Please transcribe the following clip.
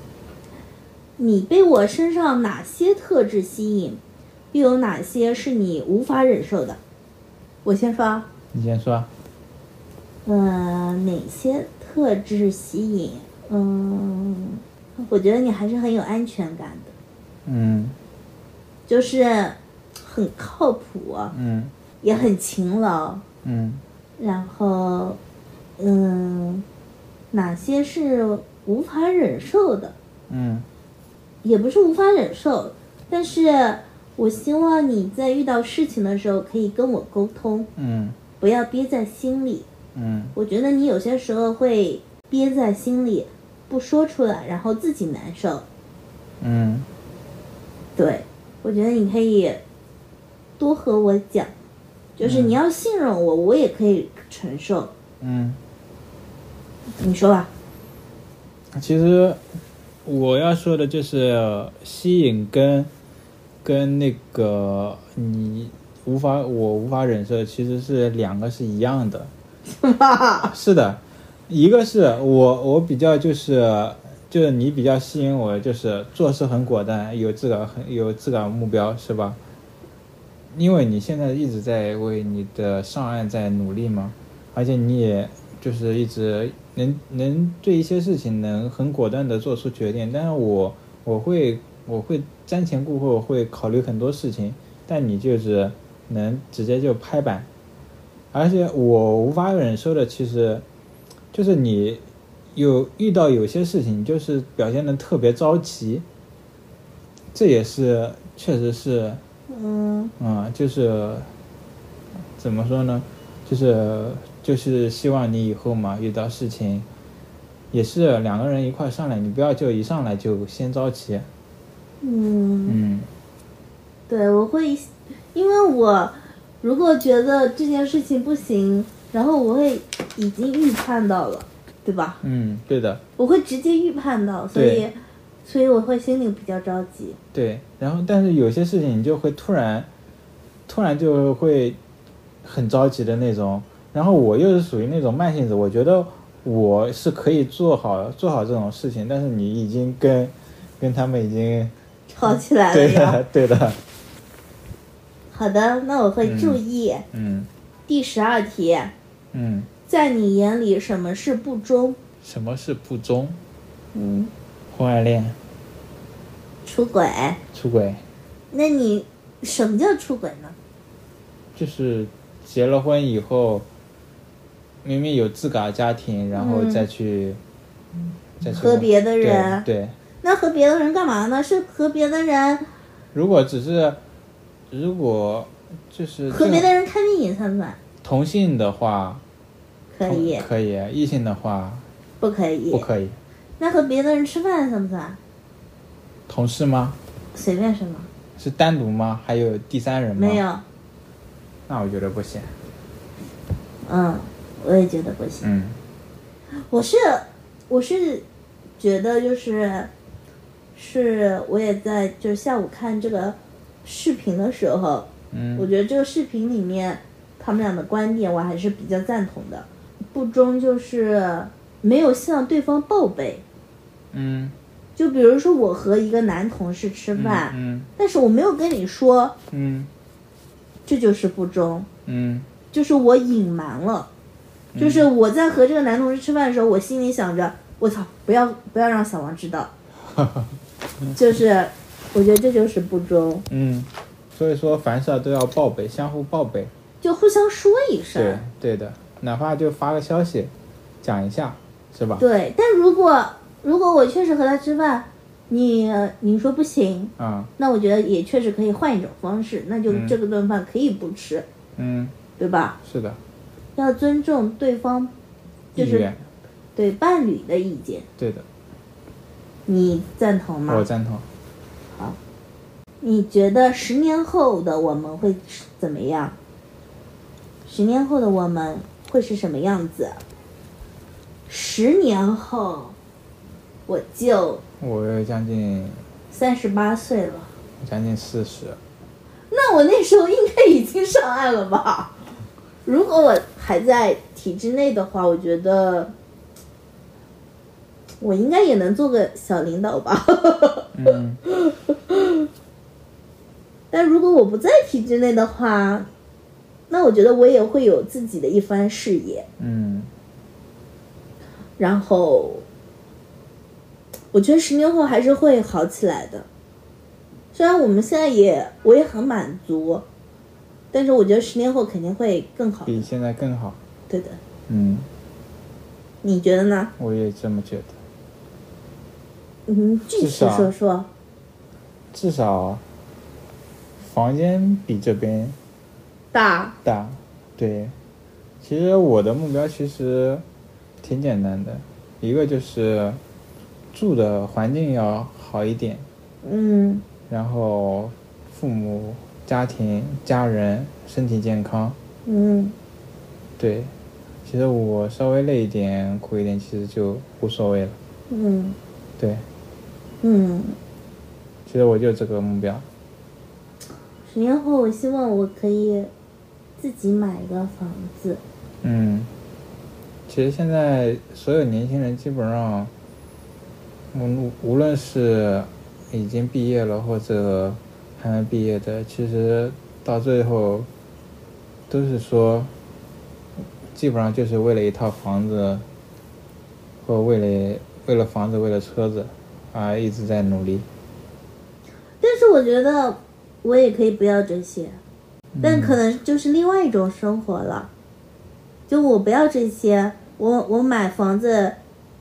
你被我身上哪些特质吸引，又有哪些是你无法忍受的？我先说啊，你先说。嗯，哪些特质吸引？嗯，我觉得你还是很有安全感的，嗯就是很靠谱，啊嗯也很勤劳，嗯然后，嗯，哪些是无法忍受的？嗯也不是无法忍受，但是我希望你在遇到事情的时候可以跟我沟通，嗯不要憋在心里。嗯我觉得你有些时候会憋在心里，不说出来，然后自己难受。嗯对，我觉得你可以多和我讲，就是你要信任我，我也可以承受。嗯。你说吧，其实我要说的就是吸引跟跟那个你无法我无法忍受，其实是两个是一样的。是的，一个是我我比较就是就是你比较吸引我的就是做事很果断，有自个儿很有自个儿目标，是吧？因为你现在一直在为你的上岸在努力嘛，而且你也就是一直能能对一些事情能很果断的做出决定，但是我我会我会瞻前顾后，会考虑很多事情，但你就是能直接就拍板，而且我无法忍受的其实就是你有遇到有些事情就是表现的特别着急，这也是确实是嗯啊、就是怎么说呢？就是就是希望你以后嘛，遇到事情也是两个人一块上来，你不要就一上来就先着急。嗯。嗯对，我会，因为我如果觉得这件事情不行，然后我会已经预判到了，对吧？嗯，对的，我会直接预判到，所以对，所以我会心里比较着急。对。然后但是有些事情你就会突然突然就会很着急的那种。然后我又是属于那种慢性子，我觉得我是可以做好做好这种事情，但是你已经跟跟他们已经吵起来了对呀的！ 对的，好的，那我会注意。嗯第十二题，嗯。在你眼里什么是不忠？什么是不忠？嗯，婚外恋、出轨。出轨，那你什么叫出轨呢？就是结了婚以后，明明有自个儿家庭，然后嗯再去、再去和别的人对。对，那和别的人干嘛呢？是和别的人如果只是如果就是和这别个的人看电影算不算？同性的话，可以同，可以，异性的话不可以？不可以。那和别的人吃饭算不算？同事吗？随便什么？是单独吗？还有第三人吗？没有，那我觉得不行。嗯，我也觉得不行。嗯我是我是觉得就是是我也在就是下午看这个视频的时候，我嗯觉得这个视频里面他们俩的观点我还是比较赞同的。不忠就是没有向对方报备，嗯就比如说我和一个男同事吃饭，嗯但是我没有跟你说，嗯这就是不忠，嗯就是我隐瞒了，就是我在和这个男同事吃饭的时候，我心里想着，我操，不要不要让小王知道，就是我觉得这就是不忠，嗯，所以说凡事都要报备，相互报备。就互相说一对声，对的，哪怕就发个消息，讲一下，是吧？对。但如果如果我确实和他吃饭，你你说不行，啊那我觉得也确实可以换一种方式，那就嗯这个顿饭可以不吃，嗯，对吧？是的，要尊重对方就意是愿，对伴侣的意见，对的，你赞同吗？我赞同。你觉得十年后的我们会是怎么样？十年后的我们会是什么样子？十年后，我就我将近三十八岁了。将近四十，那我那时候应该已经上岸了吧？如果我还在体制内的话，我觉得我应该也能做个小领导吧。嗯但如果我不在体制内的话，那我觉得我也会有自己的一番事业。嗯然后，我觉得十年后还是会好起来的。虽然我们现在也我也很满足，但是我觉得十年后肯定会更好。比现在更好。对的，嗯，你觉得呢？我也这么觉得。嗯，具体至少说说。至少房间比这边大，大。对，其实我的目标其实挺简单的，一个就是住的环境要好一点，嗯然后父母、家庭、家人身体健康。嗯对，其实我稍微累一点、苦一点，其实就无所谓了。嗯对，嗯。其实我就这个目标。十年后，我希望我可以自己买一个房子。嗯，其实现在所有年轻人基本上，无无论是已经毕业了或者还没毕业的，其实到最后都是说，基本上就是为了一套房子，或为了为了房子为了车子而一直在努力。但是我觉得我也可以不要这些，但可能就是另外一种生活了。就我不要这些，我我买房子